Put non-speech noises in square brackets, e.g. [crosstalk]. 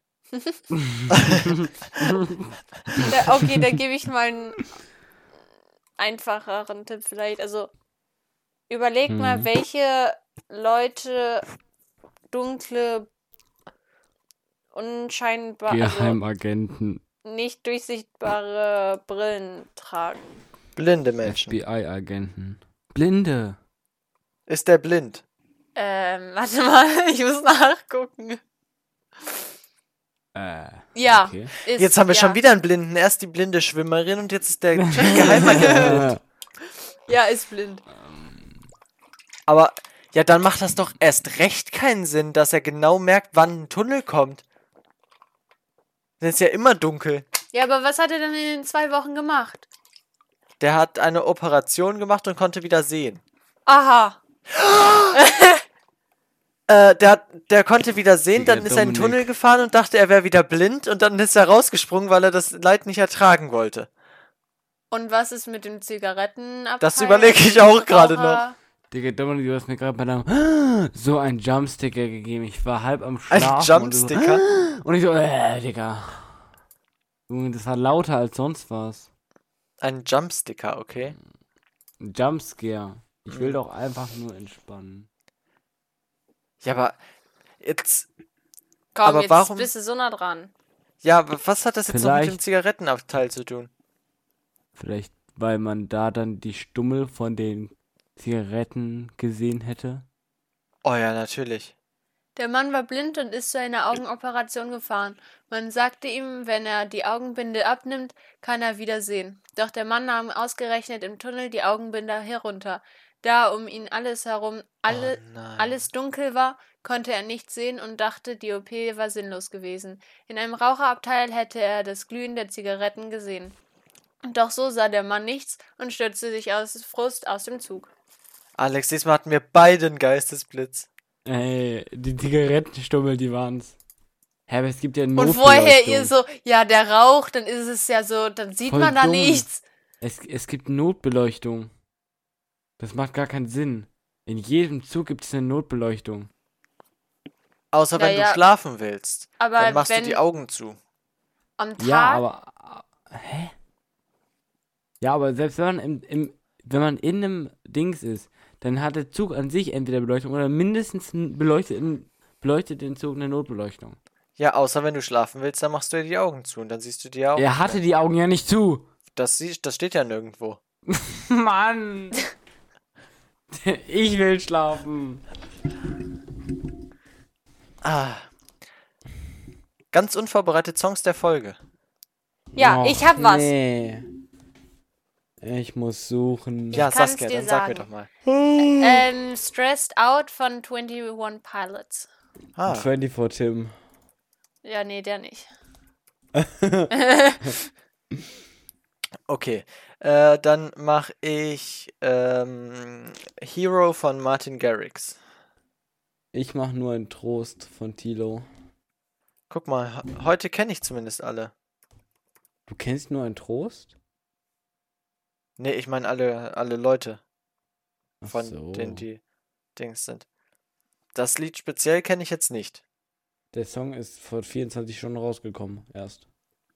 Da, okay, da gebe ich mal einen einfacheren Tipp vielleicht. Also überleg mal, Mhm. welche Leute dunkle, unscheinbar, also Geheimagenten, nicht durchsichtbare Brillen tragen. Blinde Menschen. FBI-Agenten. Blinde. Ist der blind? Ähm, warte mal, [laughs] ich muss nachgucken. Äh, Ja, okay. [laughs] ist, Jetzt haben wir ja. schon wieder einen Blinden. Erst die blinde Schwimmerin und jetzt ist der Geheimagent blind. Ja, ist blind. Aber ja, dann macht das doch erst recht keinen Sinn, dass er genau merkt, wann ein Tunnel kommt. Dann ist ja immer dunkel. Ja, aber was hat er denn in den zwei Wochen gemacht? Der hat eine Operation gemacht und konnte wieder sehen. Aha. Äh, der, hat, der konnte wieder sehen, Digga, dann ist er in den Dominik. Tunnel gefahren und dachte, er wäre wieder blind und dann ist er rausgesprungen, weil er das Leid nicht ertragen wollte. Und was ist mit dem Zigarettenabfall? Das überlege ich auch gerade Raucher? Digga, Dominik, du hast mir gerade bei deinem [gasps] so einen Jumpsticker gegeben. Ich war halb am Ein Schlafen. Und, Jumpsticker. du so, und ich so, äh, Digga. Junge, das war lauter als sonst was. Ein Jumpsticker, okay. Ein Jumpscare. Ich will Mhm. doch einfach nur entspannen. Ja, aber jetzt. Komm, Aber jetzt warum- bist du so nah dran. Ja, aber was hat das jetzt noch mit dem Vielleicht- Zigarettenabteil zu tun? Vielleicht, weil man da dann die Stummel von den Zigaretten gesehen hätte. Oh ja, natürlich. Der Mann war blind und ist zu einer Augenoperation gefahren. Man sagte ihm, wenn er die Augenbinde abnimmt, kann er wieder sehen. Doch der Mann nahm ausgerechnet im Tunnel die Augenbinde herunter. Da um ihn alles herum alle, oh nein. alles dunkel war, konnte er nichts sehen und dachte, die OP war sinnlos gewesen. In einem Raucherabteil hätte er das Glühen der Zigaretten gesehen. Doch so sah der Mann nichts und stürzte sich aus Frust aus dem Zug. Alex, diesmal hatten wir beide einen Geistesblitz. Ey, Äh, die Zigarettenstummel, die waren's. Hä, aber es gibt ja Und vorher ihr so, ja, der raucht, dann ist es ja so, dann sieht Voll man da dumm. nichts. Es, es gibt Notbeleuchtung. Das macht gar keinen Sinn. In jedem Zug gibt es eine Notbeleuchtung. Außer wenn Naja. du schlafen willst. Aber dann machst wenn du die Augen zu. am Tag, Ja, aber. Hä? Ja, aber selbst wenn man, im, im, wenn man in einem Dings ist, dann hat der Zug an sich entweder Beleuchtung oder mindestens einen beleuchteten, beleuchtet den Zug eine Notbeleuchtung. Ja, außer wenn du schlafen willst, dann machst du dir die Augen zu und dann siehst du die Augen. er hatte die Augen ja nicht [laughs] zu. Das, siehst, das steht ja nirgendwo. Mann! [laughs] ich will schlafen. Ah. Ganz unvorbereitet Songs der Folge. ja, Och, ich hab was. Nee. Ich muss suchen. Ja, kann's Saskia, dir dann sag mir sagen. doch mal. Ähm, Stressed Out von 21 Pilots. Ah, 24 Tim. Ja, nee, der nicht. okay. Äh, dann mach ich ähm, Hero von Martin Garrix. Ich mach nur einen Trost von Tilo. Guck mal, he- heute kenne ich zumindest alle. Du kennst nur einen Trost? Nee, ich meine alle, alle Leute, Ach von denen die Dings sind. Das Lied speziell kenne ich jetzt nicht. Der Song ist vor 24 Stunden rausgekommen, erst.